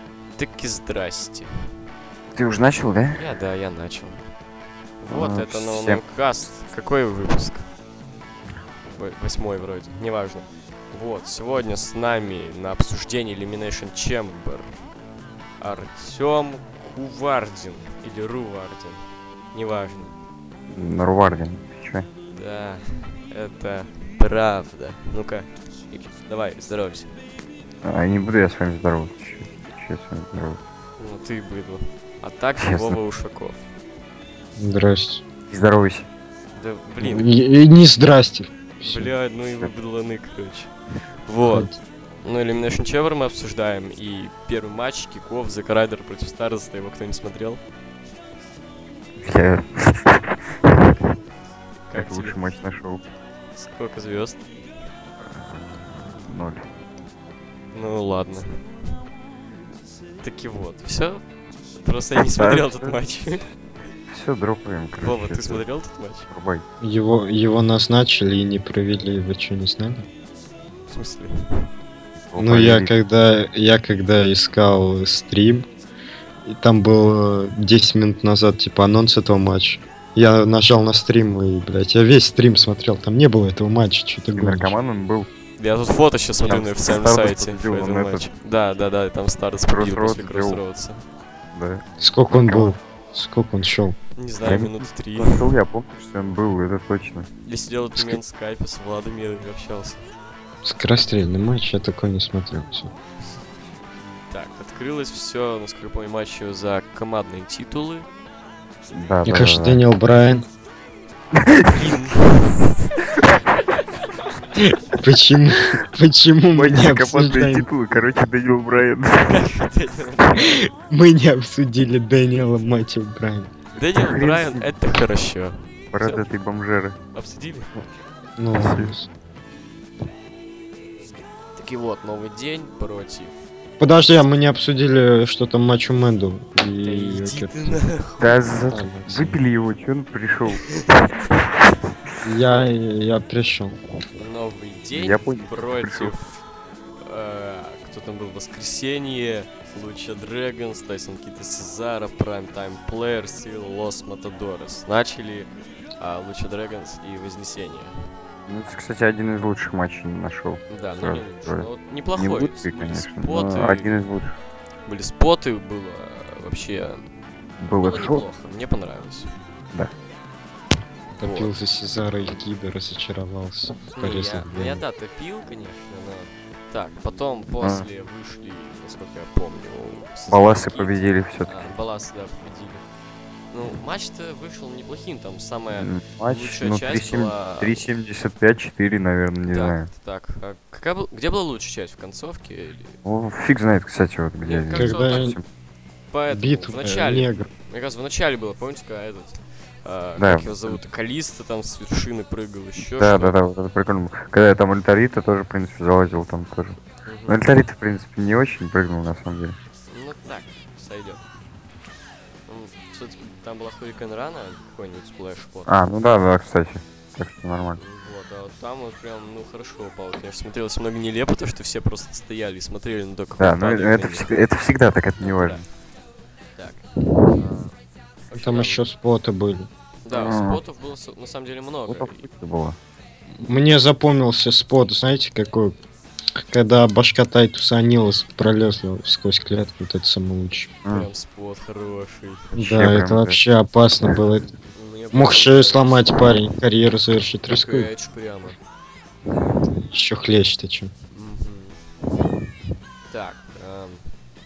Таки здрасте. Ты уже начал, да? Я, да, я начал. Вот А, это всем- NoNoCast. Какой выпуск? Во- Восьмой вроде, неважно. Вот, сегодня с нами на обсуждении Elimination Chamber Артем Кувардин или Рувардин, неважно. Нарвардин. Че? Да, это правда. Ну-ка, Игорь, давай, здоровайся. А, не буду я с вами здороваться. Че, че я с вами здороваться? Ну ты быдло. А так Честно. Вова Ушаков. Здрасте. Не Здоровайся. Да И, блин, и не здрасте. Всё. Бля, ну и Всё. Хм. выбланы, короче. Вот. Ну, Elimination Chamber мы обсуждаем. И первый матч, киков, Зак Райдер против Старзеста, его кто не смотрел. Я Как как тебе? лучший матч нашел. Сколько звезд? Ноль. Ну, ладно. Таки вот, все. Просто я не смотрел Да, этот матч. Все, дропаем, короче. Вова, ты это- смотрел этот матч? Врубай. Его, его назначили и не провели, вы что, не знали? В смысле? ну, я Врубай. когда, я когда искал стрим, и там был э, 10 минут назад, типа, анонс этого матча. Я нажал на стрим и, блядь, я весь стрим смотрел, там не было этого матча, что Ты ты гонишь. наркоманом был. Я тут фото сейчас смотрю Там на официальном Stardust сайте по победил, он этому этот- матчу. Да, да, да, там Старс победил Crossroads после сделал. Кроссроудса. Да. Сколько он Наркоман. был? Сколько он шел? Не знаю, не- минут три. Нашел, я помню, что он был, это точно. Я сидел этот Ск- момент в скайпе с Владом и общался. Скорострельный матч, я такой не смотрел. всё. Так, открылось все, насколько я помню, матчу за командные титулы. Да, Мне да, кажется, да, да. Дэниел Брайан. Блин, Почему? Почему мы не Матч командные обсуждаем титулы, короче, Дэниел Брайан. как это делать? Мы не обсудили Дэниела, мать его, Брайан. Дэниел Хрен с Брайан, ним. это хорошо. Брат этой бомжеры. Обсудили? Ну ладно. Таки вот, новый день против... Подожди, а мы не обсудили, что там Мачо Мэнду. Да И... иди ты Кэт- нахуй. Да, за- Ладно, выпили его, че он пришел? Я, я пришел. Новый день Я понял. что пришёл. против... э, Кто там был? Воскресенье, Луча Дрэгонс, Тайсон Кита Сезара, Прайм Тайм Плеерс и Лос Матадорес. Начали а, Луча Дрэгонс и Вознесение. Ну, это, кстати, один из лучших матчей нашел. Да, ну Сразу не лучше. говорю. но вот Не неплохой. лучший, Были конечно, споты, но один из лучших. были споты, было э, вообще Было было шоу. неплохо, мне понравилось. Топил за Сезара и Гида, разочаровался. Ну, Порезал я, ну, я, Дэниела. да, топил, конечно, но... Так, потом, после вышли, насколько я помню... Сазар Баласы Кит. А. победили А, все-таки. Баласы, да, победили. Ну, матч-то вышел неплохим, там самая... Матч, Э, лучшая ну, часть 3,7 была- э, 3.75-4, наверное, не так, знаю. так, а какая был- где была лучшая часть, в концовке или... О, Ну, фиг знает, кстати, вот где. Нет, они. как-то Когда Совсем. Поэтому, Битва в э, начале, негр. Мне кажется, в начале было, помните, когда этот, э, Да. как его зовут, Калиста там с вершины прыгал, еще Да, да, да, вот это прикольно. было. Когда я там Альтарита тоже, в принципе, залазил там тоже. Но Альтарита, в принципе, не очень прыгнул, на самом деле. Ну так, сойдет. Все-таки там была хурикан рана, какой-нибудь сплэш вот. А, ну да, да, кстати. Так что нормально. Вот, а вот там вот прям, ну хорошо упал. Конечно, смотрелось много нелепо, то, что все просто стояли и смотрели на то, как Да, он ну падает это, на всег- это всегда так, это не важно. них. Так. А, Там еще споты были. Да, А. спотов было со- на самом деле много. Вот так Ну, это было. Мне запомнился спот, знаете, какой? Когда башка Тайтуса Анилас пролезла сквозь клетку, вот это самое лучшее. И М, Прям спот хороший. вообще да, прям, это вообще опасно было. Это Мне Мог прям шею нравится. сломать парень, карьеру завершить Как рискует. Эдж прямо. Еще хлещ ты чем. Мгм. Так, эм,